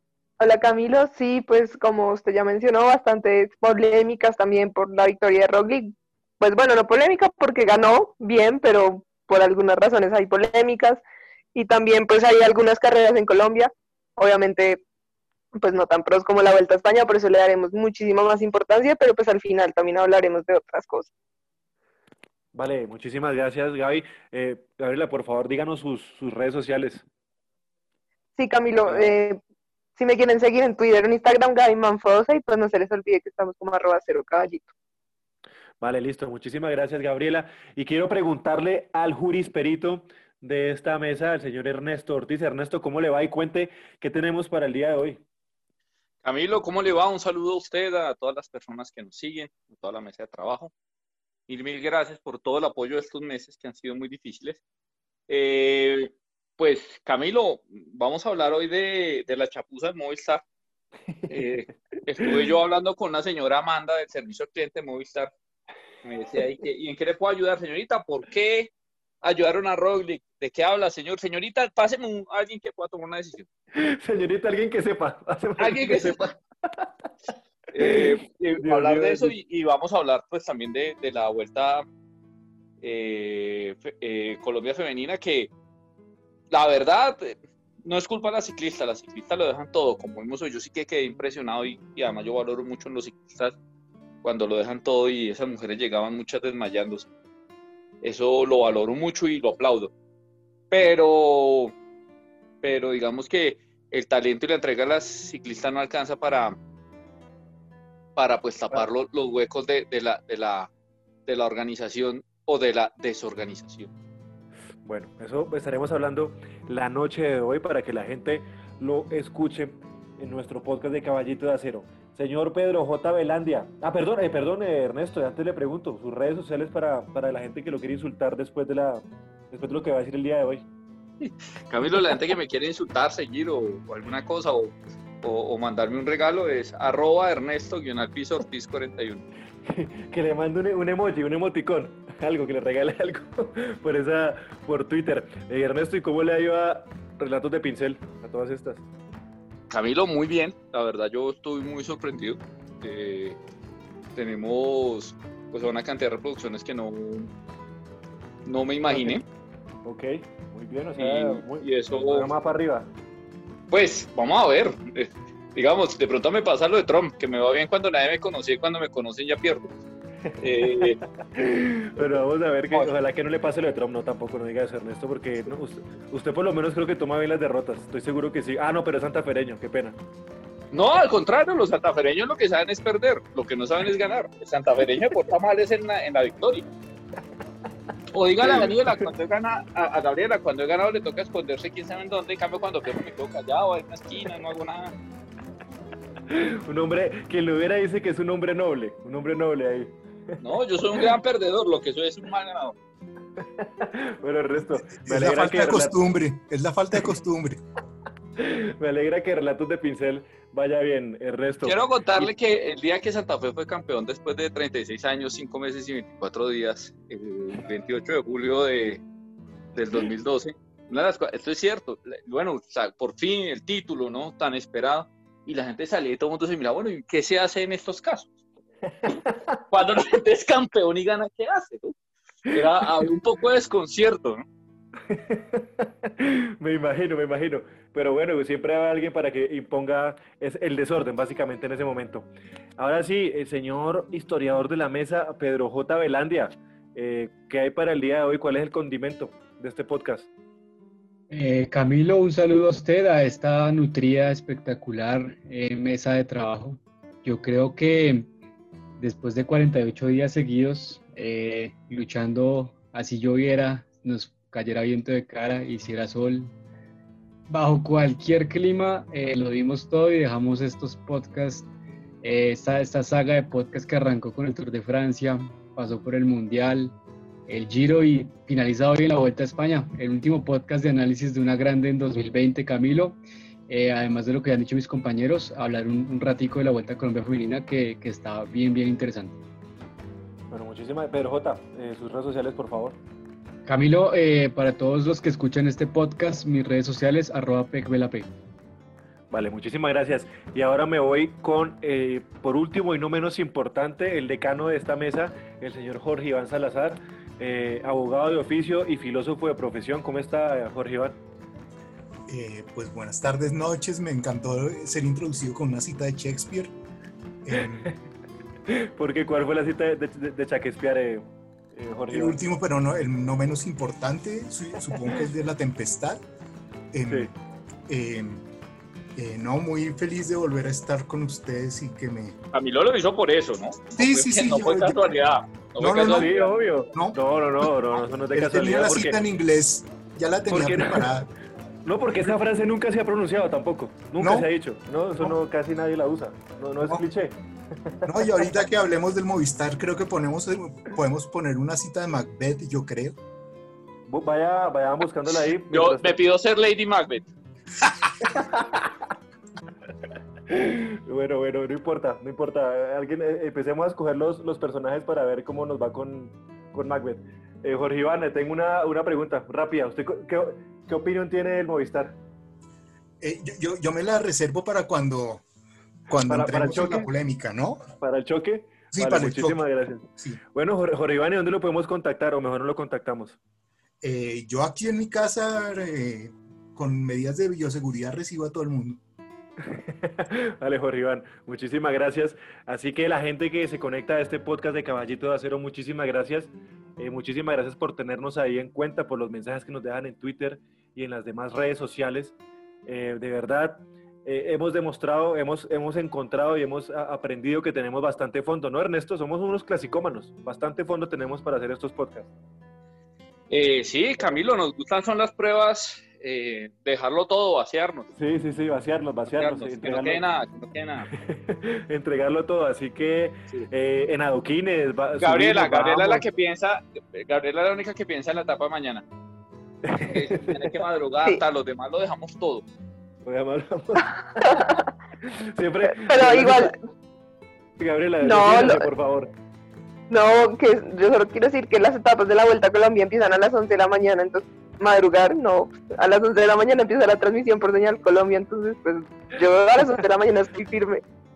Hola Camilo, sí, pues como usted ya mencionó, bastantes polémicas también por la victoria de Roglic, pues bueno, no polémica porque ganó bien, pero por algunas razones hay polémicas y también pues hay algunas carreras en Colombia, obviamente pues no tan pros como la Vuelta a España, por eso le daremos muchísima más importancia, pero pues al final también hablaremos de otras cosas. Vale, muchísimas gracias Gaby. Eh, Gabriela, por favor, díganos sus, redes sociales. Sí, Camilo, eh, si me quieren seguir en Twitter, en Instagram, Gaby Manfosa, y pues no se les olvide que estamos como arroba cero caballito. Vale, listo. Muchísimas gracias, Gabriela. Y quiero preguntarle al jurisperito de esta mesa, al señor Ernesto Ortiz. Ernesto, ¿cómo le va? Y cuente qué tenemos para el día de hoy. Camilo, ¿cómo le va? Un saludo a usted, a todas las personas que nos siguen, a toda la mesa de trabajo. Mil, mil gracias por todo el apoyo de estos meses que han sido muy difíciles. Eh, pues, Camilo, vamos a hablar hoy de, la chapuza de Movistar. Eh, estuve yo hablando con la señora Amanda del servicio al cliente de Movistar me decía, ¿y, en qué le puedo ayudar, señorita? ¿Por qué ayudaron a Roglic? ¿De qué habla, señor? Señorita, páseme a alguien que pueda tomar una decisión. Señorita, alguien que sepa. Alguien que, sepa. Eh, hablar de eso y, vamos a hablar pues también de, la vuelta eh, eh, Colombia femenina que la verdad no es culpa de la ciclista, las ciclistas lo dejan todo, como vimos hoy, yo sí que quedé impresionado y, y además yo valoro mucho en los ciclistas cuando lo dejan todo y esas mujeres llegaban muchas desmayándose. Eso lo valoro mucho y lo aplaudo. Pero, pero digamos que el talento y la entrega a las ciclistas no alcanza para, para pues tapar los, huecos de, la, de, la, de la organización o de la desorganización. Bueno, eso estaremos hablando la noche de hoy para que la gente lo escuche en nuestro podcast de Caballito de Acero. Señor Pedro J. Velandia. Ah, perdón, eh, perdón, eh, Ernesto, antes le pregunto, sus redes sociales para, para la gente que lo quiere insultar después de, la, después de lo que va a decir el día de hoy. Camilo, la gente que me quiere insultar, seguir o, alguna cosa o, o, mandarme un regalo es arroba Ernesto-Piso Ortiz 41. que le mande un, un, emoji, un emoticón, algo, que le regale algo por esa, por Twitter. Eh, Ernesto, ¿y cómo le ha ido a Relatos de Pincel a todas estas? Camilo, muy bien. La verdad, yo estoy muy sorprendido. Eh, tenemos pues una cantidad de reproducciones que no, no me imaginé. Ok, muy bien. O sea, y, muy, y eso. Más para arriba. Pues vamos a ver. Eh, digamos, de pronto me pasa lo de Trump, que me va bien cuando nadie me conoce y cuando me conocen ya pierdo. Eh, Pero vamos a ver que ojalá que no le pase lo de Trump, no tampoco no diga eso Ernesto, porque usted, por lo menos creo que toma bien las derrotas, estoy seguro que sí. Ah, no, pero es santafereño, qué pena. No, al contrario, los santafereños lo que saben es perder, lo que no saben es ganar. El santafereño porta mal es en la, en la victoria. O dígale a Daniela, cuando gana, a, Gabriela, cuando he ganado le toca esconderse quién sabe en dónde, en cambio cuando pierdo me quedo callado en una esquina, no hago nada. Un hombre, que lo hubiera dice que es un hombre noble, un hombre noble ahí. No, yo soy un gran perdedor, lo que soy es un mal ganador. Bueno, el resto. Me es la falta de costumbre, es la falta de costumbre. me alegra que Relatos de Pincel vaya bien, el resto. Quiero contarle que el día que Santa Fe fue campeón después de 36 años, 5 meses y 24 días, el 28 de julio de, del 2012, esto es cierto, bueno, por fin el título, ¿no? Tan esperado, y la gente salía y todo el mundo se mira, bueno, ¿y qué se hace en estos casos? Cuando la gente es campeón y gana, ¿qué hace? Era un poco de desconcierto, ¿no? me imagino, me imagino. Pero bueno, siempre hay alguien para que imponga el desorden, básicamente, en ese momento. Ahora sí, el señor historiador de la mesa, Pedro J. Velandia. Eh, ¿Qué hay para el día de hoy? ¿Cuál es el condimento de este podcast? Eh, Camilo, un saludo a usted, a esta nutrida, espectacular eh, mesa de trabajo. Yo creo que después de 48 días seguidos, luchando así lloviera, nos cayera viento de cara, hiciera sol, bajo cualquier clima, lo dimos todo y dejamos estos podcasts, esta, esta saga de podcasts que arrancó con el Tour de Francia, pasó por el Mundial, el Giro y finaliza hoy en la Vuelta a España, el último podcast de análisis de una grande en 2020, Camilo. Eh, además de lo que han dicho mis compañeros, hablar un, ratico de la Vuelta a Colombia Femenina que, que, está bien, bien interesante. Bueno, muchísimas. Pedro J, eh, sus redes sociales, por favor. Camilo, eh, para todos los que escuchan este podcast, mis redes sociales, arroba pecvelap. Vale, muchísimas gracias. Y ahora me voy con, eh, por último y no menos importante, el decano de esta mesa, el señor Jorge Iván Salazar, eh, abogado de oficio y filósofo de profesión. ¿Cómo está Jorge Iván? Eh, pues buenas tardes, noches. Me encantó ser introducido con una cita de Shakespeare. Porque ¿cuál fue la cita de, Shakespeare, Jorge? El último, pero no, el no menos importante, supongo que es de La Tempestad. Em, sí. Em, eh, no, muy feliz de volver a estar con ustedes y que me... Camilo lo hizo por eso, ¿no? Sí, sí, sí. No fue casualidad. No, no, no, obvio. No, no, no, no, no, no, no te Tenía la cita en inglés, ya la tenía preparada. No, porque esa frase nunca se ha pronunciado tampoco, nunca se ha dicho, ¿no? Eso no, casi nadie la usa, no, no es cliché. No, y ahorita que hablemos del Movistar, creo que ponemos, podemos poner una cita de Macbeth, yo creo. Vaya, vaya buscándola ahí. Yo me pido ser Lady Macbeth. bueno, bueno, no importa, no importa. Alguien, eh, empecemos a escoger los, los personajes para ver cómo nos va con, con Macbeth. Eh, Jorge Iván, tengo una, una, pregunta rápida. ¿Usted qué, qué, opinión tiene del Movistar? Eh, yo, yo, me la reservo para cuando, cuando entremos en la polémica, ¿no? ¿Para el choque? Sí, para muchísimas gracias. Bueno, Jorge, Iván, ¿y dónde lo podemos contactar? O mejor no lo contactamos. yo aquí en mi casa, con medidas de bioseguridad, recibo a todo el mundo. Vale, Jorge muchísimas gracias. Así que la gente que se conecta a este podcast de Caballito de Acero, muchísimas gracias. Eh, muchísimas gracias por tenernos ahí en cuenta, por los mensajes que nos dejan en Twitter y en las demás redes sociales. Eh, de verdad, eh, hemos demostrado, hemos, hemos encontrado y hemos aprendido que tenemos bastante fondo, ¿no, Ernesto? Somos unos clasicómanos. Bastante fondo tenemos para hacer estos podcasts. sí, Camilo, nos gustan son las pruebas eh, dejarlo todo, vaciarnos. Sí, sí, sí, vaciarnos, vaciarnos. que no quede nada, que no quede nada. entregarlo todo, así que eh, en adoquines. Gabriela, Gabriela es la que piensa, Gabriela es la única que piensa en la etapa de mañana. Tiene que madrugar, los demás lo dejamos todo. Lo dejamos. Siempre. Pero igual. Gabriela, no, por favor. No, que yo solo quiero decir que las etapas de la Vuelta a Colombia empiezan a las 11 de la mañana, entonces madrugar, no, a las 11 de la mañana empieza la transmisión por señal Colombia, entonces pues yo a las 11 de la mañana estoy firme.